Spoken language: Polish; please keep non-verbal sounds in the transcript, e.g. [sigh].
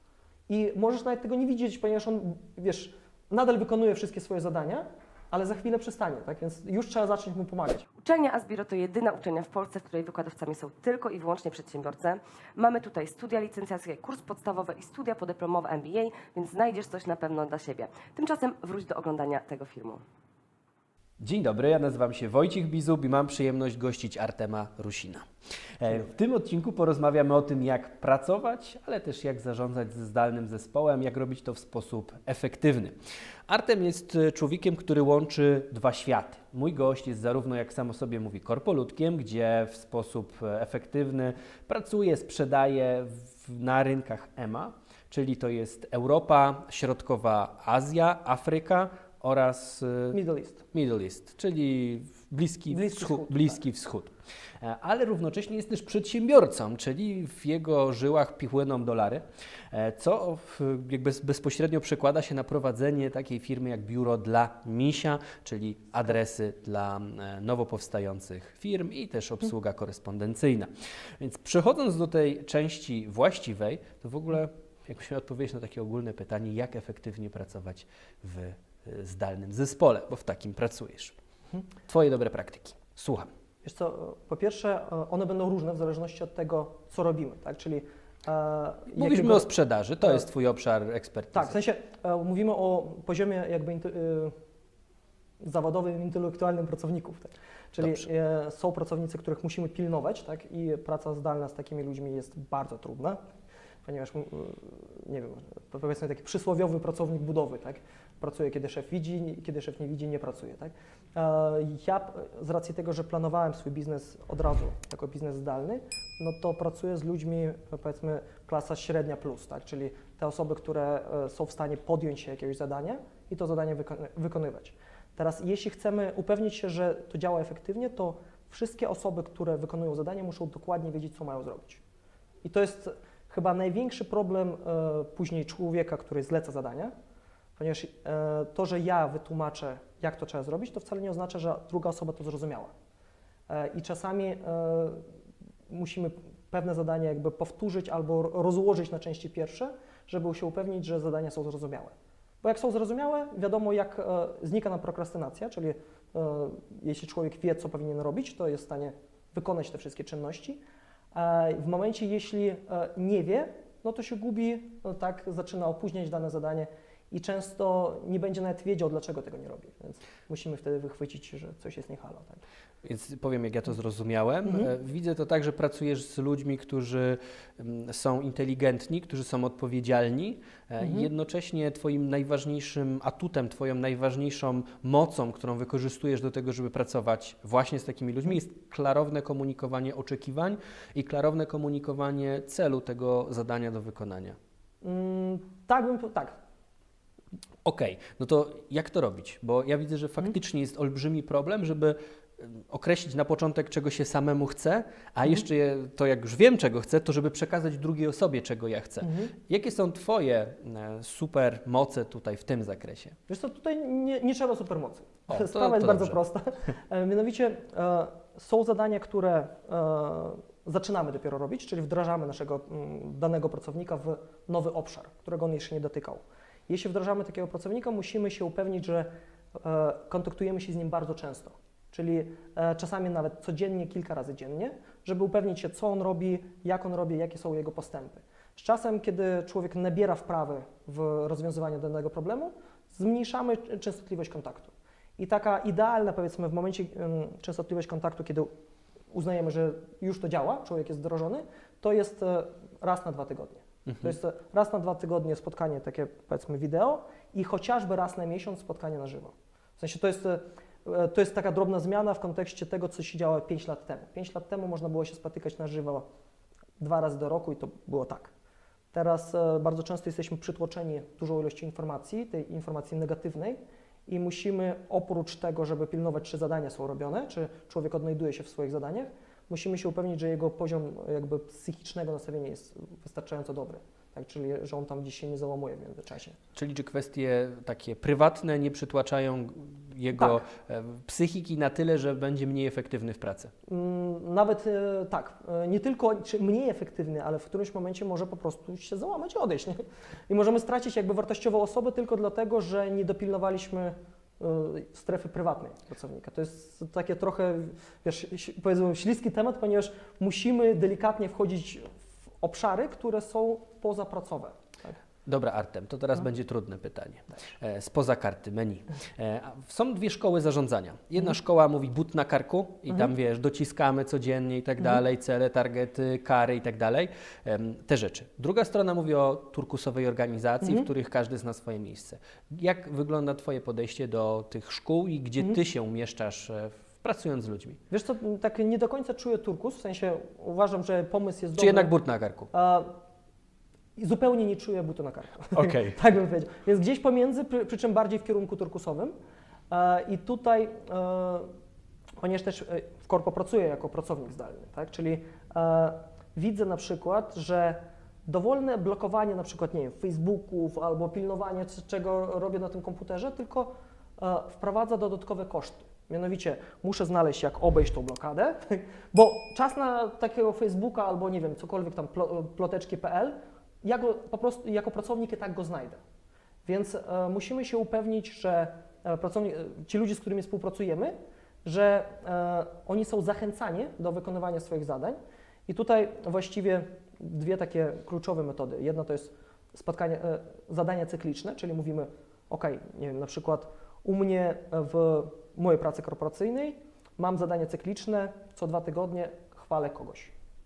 I możesz nawet tego nie widzieć, ponieważ on, wiesz, nadal wykonuje wszystkie swoje zadania, ale za chwilę przestanie, tak? Więc już trzeba zacząć mu pomagać. Uczelnia Asbiro to jedyna uczelnia w Polsce, w której wykładowcami są tylko i wyłącznie przedsiębiorcy. Mamy tutaj studia licencjackie, kurs podstawowy i studia podyplomowe MBA, więc znajdziesz coś na pewno dla siebie. Tymczasem wróć do oglądania tego filmu. Dzień dobry, ja nazywam się Wojciech Bizub i mam przyjemność gościć Artema Rusina. E, W tym odcinku porozmawiamy o tym, jak pracować, ale też jak zarządzać ze zdalnym zespołem, jak robić to w sposób efektywny. Artem jest e, człowiekiem, który łączy dwa światy. Mój gość jest zarówno, jak sam o sobie mówi, korpoludkiem, gdzie w sposób e, efektywny pracuje, sprzedaje w, na rynkach EMA, czyli to jest Europa, Środkowa Azja, Afryka oraz e, Middle East. Middle East, czyli Bliski, Bliski Wschód, Wschód, Bliski Wschód. E, Ale równocześnie jest też przedsiębiorcą, czyli w jego żyłach płyną dolary, e, co jakby bezpośrednio przekłada się na prowadzenie takiej firmy jak Biuro dla Misia, czyli adresy dla e, nowo powstających firm i też obsługa korespondencyjna. Więc przechodząc do tej części właściwej, to w ogóle jakbyśmy odpowiedzieć na takie ogólne pytanie, jak efektywnie pracować w zdalnym zespole, bo w takim pracujesz. Twoje dobre praktyki. Słucham. Wiesz co, po pierwsze, e, one będą różne w zależności od tego, co robimy, tak? Czyli e, Mówiliśmy jakiego- o sprzedaży, to Tak. jest Twój obszar ekspertyzy. Tak, w sensie e, mówimy o poziomie jakby inte, e, zawodowym, intelektualnym pracowników. Tak? Czyli Dobrze. e, są pracownicy, których musimy pilnować, tak? I praca zdalna z takimi ludźmi jest bardzo trudna, ponieważ, nie wiem, powiedzmy taki przysłowiowy pracownik budowy, tak? Pracuje, kiedy szef widzi, kiedy szef nie widzi, nie pracuje, tak? E, Ja z racji tego, że planowałem swój biznes od razu jako biznes zdalny, no to pracuję z ludźmi, powiedzmy, klasa średnia plus, tak? Czyli te osoby, które e, są w stanie podjąć się jakiegoś zadania i to zadanie wykony- wykonywać. Teraz, jeśli chcemy upewnić się, że to działa efektywnie, to wszystkie osoby, które wykonują zadanie, muszą dokładnie wiedzieć, co mają zrobić. I to jest chyba największy problem e, później człowieka, który zleca zadania, ponieważ e, to, że ja wytłumaczę, jak to trzeba zrobić, to wcale nie oznacza, że druga osoba to zrozumiała. E, I czasami e, musimy pewne zadania jakby powtórzyć albo rozłożyć na części pierwsze, żeby się upewnić, że zadania są zrozumiałe. Bo jak są zrozumiałe, wiadomo jak znika nam prokrastynacja, czyli jeśli człowiek wie, co powinien robić, to jest w stanie wykonać te wszystkie czynności. W momencie, jeśli nie wie, no to się gubi, no tak, zaczyna opóźniać dane zadanie i często nie będzie nawet wiedział, dlaczego tego nie robi. Więc musimy wtedy wychwycić, że coś jest nie halo. Tak? Więc powiem, jak ja to zrozumiałem. Mhm. E, Widzę to tak, że pracujesz z ludźmi, którzy mm, są inteligentni, którzy są odpowiedzialni. e, Mhm. Jednocześnie Twoim najważniejszym atutem, Twoją najważniejszą mocą, którą wykorzystujesz do tego, żeby pracować właśnie z takimi ludźmi, jest klarowne komunikowanie oczekiwań i klarowne komunikowanie celu tego zadania do wykonania. Mm, tak bym, tak, Okej, no to jak to robić? Bo ja widzę, że faktycznie jest olbrzymi problem, żeby określić na początek, czego się samemu chce, a jeszcze je- to, jak już wiem, czego chcę, to żeby przekazać drugiej osobie, czego ja chcę. Mhm. Jakie są Twoje e, super moce tutaj w tym zakresie? Wiesz co, tutaj nie, nie trzeba supermocy. O, [laughs] to- Sprawa jest to bardzo dobrze. prosta. E, Mianowicie e, są zadania, które e, zaczynamy dopiero robić, czyli wdrażamy naszego mm, danego pracownika w nowy obszar, którego on jeszcze nie dotykał. Jeśli wdrażamy takiego pracownika, musimy się upewnić, że e, kontaktujemy się z nim bardzo często. Czyli e, czasami nawet codziennie, kilka razy dziennie, żeby upewnić się, co on robi, jak on robi, jakie są jego postępy. Z czasem, kiedy człowiek nabiera wprawy w rozwiązywaniu danego problemu, zmniejszamy częstotliwość kontaktu. I taka idealna, powiedzmy, w momencie częstotliwość kontaktu, kiedy uznajemy, że już to działa, człowiek jest wdrożony, to jest e, raz na dwa tygodnie. To jest e, raz na dwa tygodnie spotkanie takie, powiedzmy, wideo i chociażby raz na miesiąc spotkanie na żywo. W sensie to jest, e, e, to jest taka drobna zmiana w kontekście tego, co się działo 5 lat temu. 5 lat temu można było się spotykać na żywo dwa razy do roku i to było tak. Teraz bardzo często jesteśmy przytłoczeni dużą ilością informacji, tej informacji negatywnej i musimy oprócz tego, żeby pilnować, czy zadania są robione, czy człowiek odnajduje się w swoich zadaniach, musimy się upewnić, że jego poziom jakby psychicznego nastawienia jest wystarczająco dobry. tak? czyli że on tam gdzieś się nie załamuje w międzyczasie. Czyli czy kwestie takie prywatne nie przytłaczają jego e, psychiki na tyle, że będzie mniej efektywny w pracy? Mm, Nawet e, tak, e, nie tylko mniej efektywny, ale w którymś momencie może po prostu się załamać i odejść. Nie? I możemy stracić jakby wartościową osobę tylko dlatego, że nie dopilnowaliśmy strefy prywatnej pracownika. To jest takie trochę, wiesz, powiedzmy śliski temat, ponieważ musimy delikatnie wchodzić w obszary, które są pozapracowe. Dobra, Artem, to teraz No. będzie trudne pytanie. E, spoza karty, menu. E, są dwie szkoły zarządzania. Jedna Mhm. szkoła mówi but na karku i tam Mhm. wiesz, dociskamy codziennie i tak Mhm. dalej, cele, targety, kary i tak dalej. Em, te rzeczy. Druga strona mówi o turkusowej organizacji, Mhm. w których każdy zna swoje miejsce. Jak wygląda Twoje podejście do tych szkół i gdzie Mhm. Ty się umieszczasz e, w- pracując z ludźmi? Wiesz co, tak nie do końca czuję turkus, w sensie uważam, że pomysł jest Czy dobry. jednak but na karku? A, i zupełnie nie czuję butu na karku. [laughs] Okej. tak bym powiedział. Więc gdzieś pomiędzy, przy, przy czym bardziej w kierunku turkusowym. E, I tutaj, e, ponieważ też e, w korpo pracuję jako pracownik zdalny, tak? czyli e, widzę na przykład, że dowolne blokowanie na przykład, nie wiem, Facebooków albo pilnowanie, czego robię na tym komputerze, tylko e, wprowadza dodatkowe koszty. Mianowicie muszę znaleźć, jak obejść tą blokadę, [laughs] bo czas na takiego Facebooka albo nie wiem, cokolwiek tam plo- ploteczki.pl, ja go po prostu jako pracownik i tak go znajdę. Więc e, musimy się upewnić, że e, e, ci ludzie, z którymi współpracujemy, że oni są zachęcani do wykonywania swoich zadań. I tutaj właściwie dwie takie kluczowe metody. Jedna to jest spotkanie, zadania cykliczne, czyli mówimy, ok, nie wiem, na przykład u mnie w mojej pracy korporacyjnej mam zadanie cykliczne, co dwa tygodnie chwalę kogoś.